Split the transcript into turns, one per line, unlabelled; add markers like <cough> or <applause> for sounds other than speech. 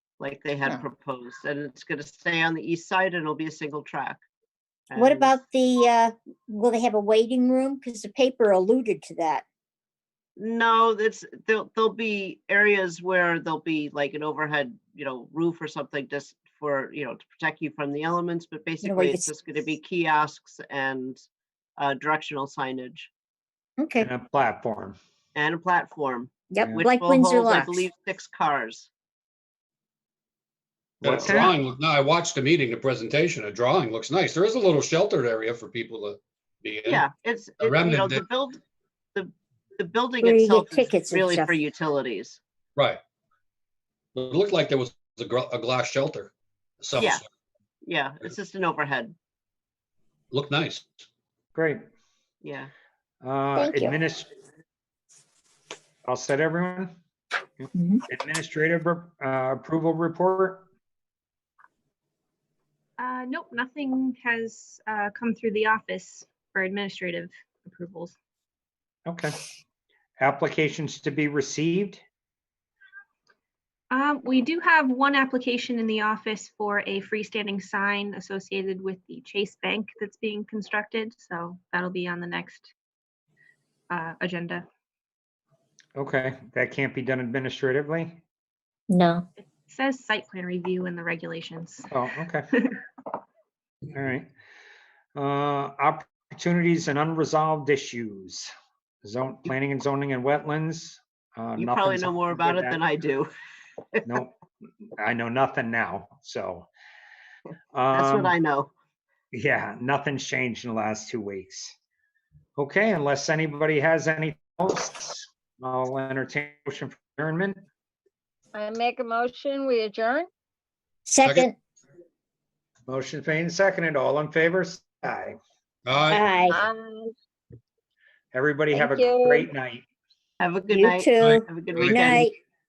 like they
Yeah.
had proposed, and it's gonna stay on the east side and it'll be a single track.
What
And
about the, uh, will they have a waiting room? Because the paper alluded to that.
No, that's, there'll, there'll be areas where there'll be like an overhead, you know, roof or something just for, you know, to protect you from the elements, but
know, where
basically
you
it's
could s-
just gonna be kiosks and uh, directional signage
Okay,
and a platform.
and a platform,
yep,
Yeah.
which
like
will
Windsor
hold, I
Locks.
believe, six cars.
But
What's
a
that?
drawing, look- no, I watched the meeting, the presentation, a drawing looks nice. There is a little sheltered area for people to be in.
Yeah, it's, it- you know,
remnant
the
that-
build, the, the building
Where you get
itself
tickets
is
and
really
stuff.
for utilities.
Right. But It looked like there was a gr- a glass shelter. of some
Yeah.
sort.
Yeah, it's just an overhead.
Looked nice.
Great.
Yeah.
Uh,
Thank you.
adminis. I'll set everyone.
Mhm.
Administrative uh, approval report.
Uh, nope, nothing has uh, come through the office for administrative approvals.
Okay. Applications to be received.
Um, we do have one application in the office for a freestanding sign associated with the Chase Bank that's being constructed, so that'll be on the next uh, agenda.
Okay, that can't be done administratively.
No,
It says site plan review in the regulations.
Oh,
<laughs>
okay. All right. Uh, Opportunities and unresolved issues. Zone, planning and zoning and wetlands. uh,
You probably
nothing's
know
up
more
with
about it
that.
than I do.
Nope, I know nothing now, so.
That's
um,
what I know.
Yeah, nothing's changed in the last two weeks. Okay, unless anybody has anything else, I'll entertain a motion for adjournment.
I make a motion, we adjourn?
second,
Motion made and seconded. All in favor? say Aye.
Uh,
All right.
aye,
Aye.
Everybody have a
Thank you.
great night.
Have a good
you
night.
too,
Have a good
Good
weekend.
night.
Um,